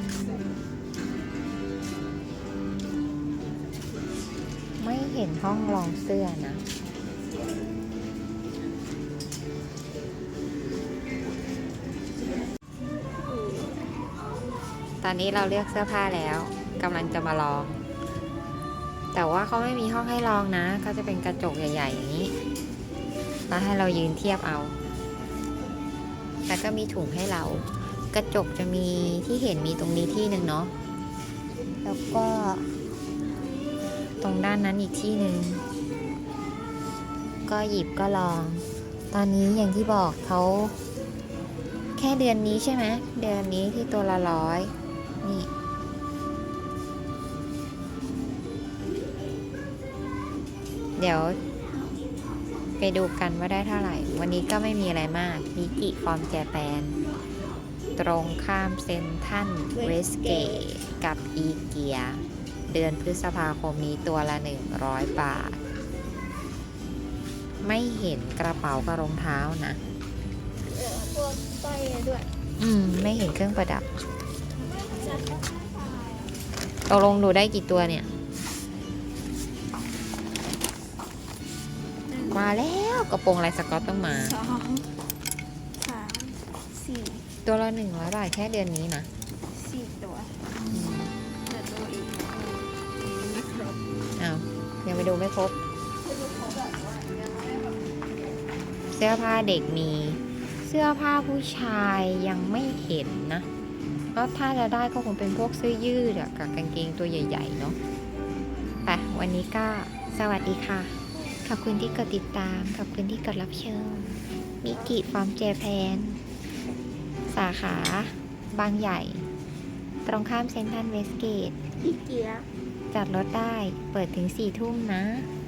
ไม่เห็นห้องรองเสื้อนะ ตอนนี้เราเลือกเสื้อผ้าแล้วกำลังจะมาลอง แต่ว่าเขาไม่มีห้องให้ลองนะเขาจะเป็นกระจกใหญ่ ๆ อย่างนี้ แล้วให้เรายืนเทียบเอาแต่ก็มีถุงให้เรา กระจกจะมีที่เห็นมีตรงนี้ที่หนึ่งเนาะ แล้วก็ ตรงด้านนั้นอีกที่หนึ่ง ก็หยิบก็ลอง ตอนนี้อย่างที่บอกเขาแค่เดือนนี้ใช่ไหมเดือนนี้ที่ตัวละร้อยนี่เดี๋ยว ไปดูกันว่าได้เท่าไหร่ วันนี้ก็ไม่มีอะไรมากมิกิฟอร์มแจแปน ตรงข้ามเซนทันเวสเกตกับอีเกีย เดือนพฤษภาคมนี้ตัวละ 100 บาท ไม่เห็นกระเป๋ากับรองเท้านะ พวกสร้อยด้วยอืม ไม่เห็นเครื่องประดับตกลงดูได้กี่ตัวเนี่ย มาแล้วกระโปรงลายสกอตต้องมา สองสามสี่ตัวละหนึ่งร้อยบาทแค่เดือนนี้นะสี่ตัวอืมแต่ตัวอีกไม่ครบ อ้าวยังไปดูไม่ครบ สื้อผ้าเด็กมี เสื้อผ้าผู้ชายยังไม่เห็นนะก็ถ้าจะได้ก็คงเป็นพวกเสื้อยืดอะกับกางเกงตัวใหญ่ ๆ เนาะไปวันนี้ก็สวัสดีค่ะ ขอบคุณที่กดติดตาม ขอบคุณที่กดรับชมมิกิฟอร์มเจแพนสาขา บางใหญ่ ตรงข้ามเซ็นทรัลเวสเกตอีเกียจอดรถได้ เปิดถึงสี่ทุ่มนะ